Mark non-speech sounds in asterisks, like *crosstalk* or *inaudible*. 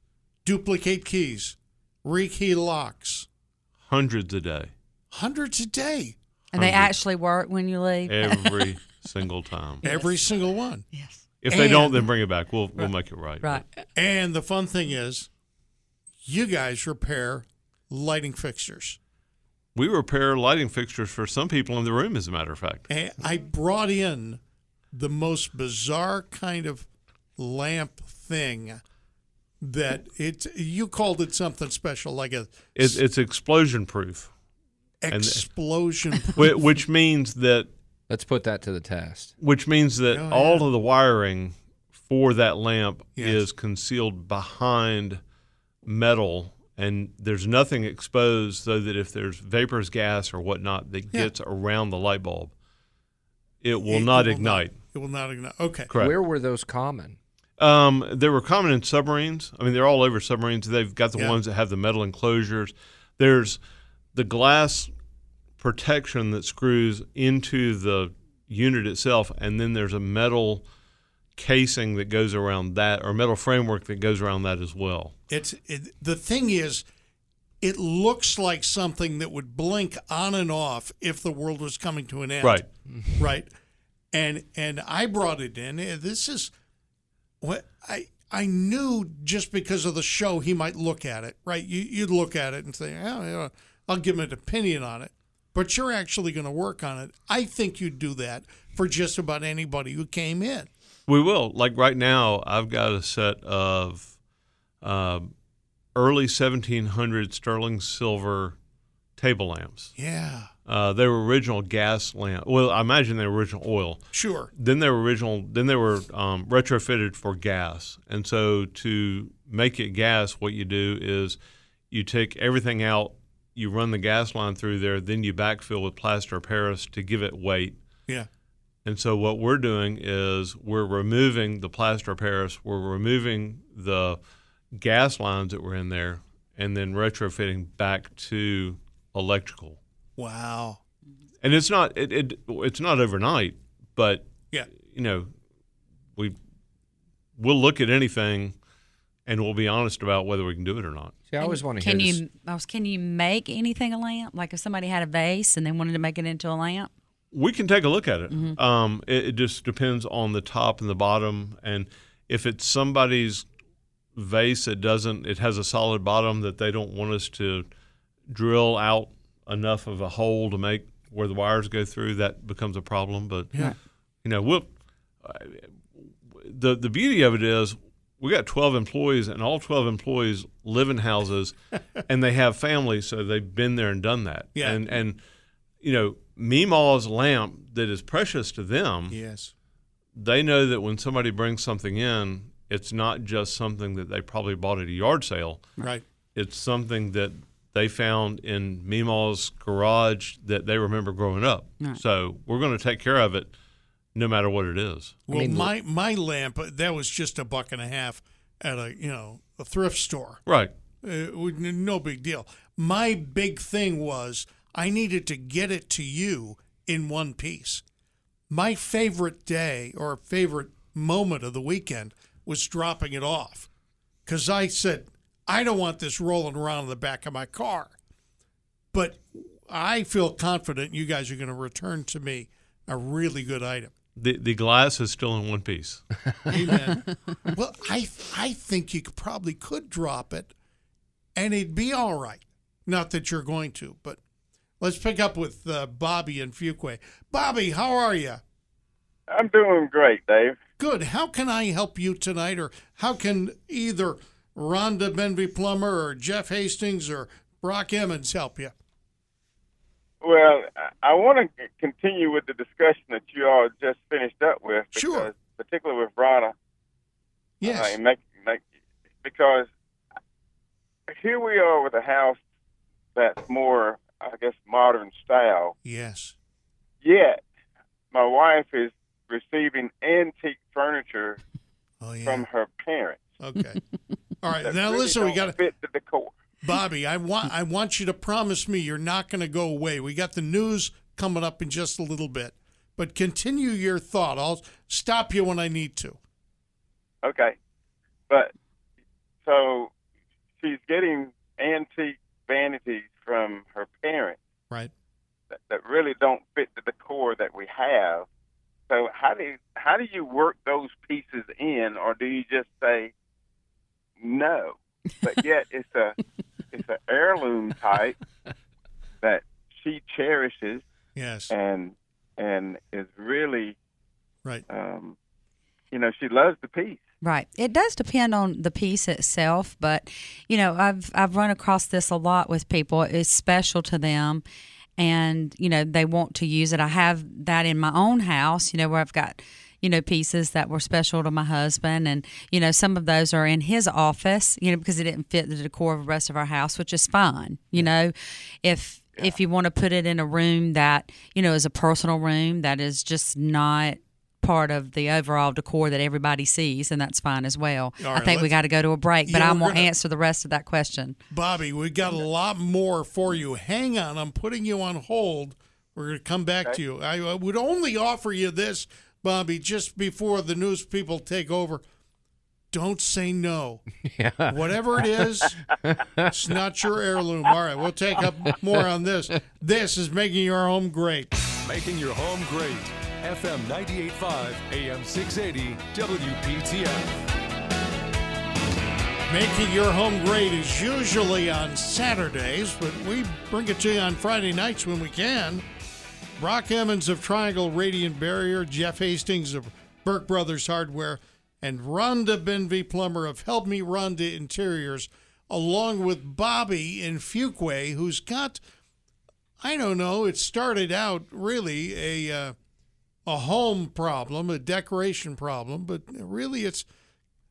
Duplicate keys, rekey locks, Hundreds a day, hundreds a day, And they Hundred. actually work when you *laughs* leave. Eh. every single time. every single one. Yes. If they don't, And- then bring it back. We'll we'll make it right. Right. And the fun thing is, you guys repair lighting fixtures. We repair lighting fixtures for some people in the room, as a matter of fact. And I brought in the most bizarre kind of lamp thing that it you called it something special like a It's, it's explosion proof, and- *laughs* explosion whi- which means that Let's put that to the test. which means that Oh, all yeah. of the wiring for that lamp Yes. is concealed behind metal and there's nothing exposed so that if there's vapors gas or whatnot that Yeah. gets around the light bulb it will It not ignite it will not ignite okay correct Where were those common? um, they were common in submarines i mean they're all over submarines they've got the Yeah. ones that have the metal enclosures there's the glass protection that screws into the unit itself, and then there's a metal casing that goes around that, or metal framework that goes around that as well. it's it, the thing is it looks like something that would blink on and off if the world was coming to an end Right. right and and i brought it in Eh, this is what i i knew just because of the show he might look at it right you, you'd look at it and say oh, yeah, i'll give him an opinion on it but you're actually going to work on it i think you'd do that for just about anybody who came in We will. Like right now, I've got a set of um early 1700 sterling silver table lamps. yeah Uh, they were original gas lamp. Well, I imagine they were original oil. sure then they were original then they were um, retrofitted for gas and so to make it gas what you do is you take everything out you run the gas line through there then you backfill with plaster of paris to give it weight yeah and so what we're doing is we're removing the plaster of paris we're removing the gas lines that were in there and then retrofitting back to electrical wow and it's not it, it it's not overnight but yeah you know, we we'll look at anything and we'll be honest about whether we can do it or not. See, I always want to hear Can this. you? I was. Can you make anything a lamp? Like if somebody had a vase and they wanted to make it into a lamp. *laughs* We can take a look at it. Um, it, it just depends on the top and the bottom, and if it's somebody's vase that doesn't, it has a solid bottom that they don't want us to drill out enough of a hole to make where the wires go through. That becomes a problem. But you know, we'll uh, the the beauty of it is we got 12 employees and all 12 employees live in houses and they have families so they've been there and done that Yeah. and and you know Meemaw's lamp that is precious to them yes they know that when somebody brings something in it's not just something that they probably bought at a yard sale right it's something that they found in Meemaw's garage that they remember growing up so we're going to take care of it no matter what it is Well, mean, my my lamp uh, that was just a buck and a half at a you know a thrift store. right Uh, it was n- no big deal. My big thing was I needed to get it to you in one piece. My favorite day or favorite moment of the weekend was dropping it off because I said I don't want this rolling around in the back of my car. But I feel confident you guys are going to return to me a really good item. The the glass is still in one piece. Amen. *laughs* well, I I think you could, probably could drop it, and it'd be all right. Not that you're going to, but let's pick up with uh, Bobby and Fuquay. Bobby, how are you? I'm doing great, Dave. Good. How can I help you tonight, or how can either Rhonda Benvy Plummer or Jeff Hastings or Brock Emmons help you? Well, I- I want to continue with the discussion that you all just finished up with, because, Sure. particularly with Rana. Yes. I mean, make, make, because here we are with a house that's more, I guess, modern style. Yes. Yet, my wife is receiving antique furniture Oh yeah. from her parents. *laughs* okay. All right. that Now really listen, we don't got to fit the decor. Bobby, I want I want you to promise me you're not going to go away. We got the news coming up in just a little bit, but continue your thought. I'll stop you when I need to. Okay. But so she's getting antique vanities from her parents Right. that, that really don't fit the decor that we have. So how do you, how do you work those pieces in, or do you just say no? But yet it's a it's an heirloom type that she cherishes Yes. and and is really Right. um, you know she loves the piece. Right. It does depend on the piece itself, but you know, I've I've run across this a lot with people. It's special to them and, you know, they want to use it. I have that in my own house, you know, where I've got, you know, pieces that were special to my husband and, you know, some of those are in his office, you know, because it didn't fit the decor of the rest of our house, which is fine. You know, if if you want to put it in a room that, you know, is a personal room that is just not part of the overall decor that everybody sees, and that's fine as well. All I right, think we let's- got to go to a break, but Yeah, I'm we're going to gonna- answer the rest of that question. *laughs* Bobby, we got a lot more for you. Hang on, I'm putting you on hold. We're going to come back to you. I, I would only offer you this, Bobby, just before the news people take over. Don't say no. Yeah. Whatever it is, it's not your heirloom. All right, we'll take up more on this. This is making your home great. Making your home great. FM 985, AM 680, WPTF. Making Your Home Great is usually on Saturdays, but we bring it to you on Friday nights when we can. Brock Emmons of Triangle Radiant Barrier, Jeff Hastings of Burke Brothers Hardware, and Rhonda Benvey Plummer of Help Me Rhonda Interiors, along with Bobby in Fuquay, who's got, I don't know, it started out really a uh, a home problem, a decoration problem, but really it's,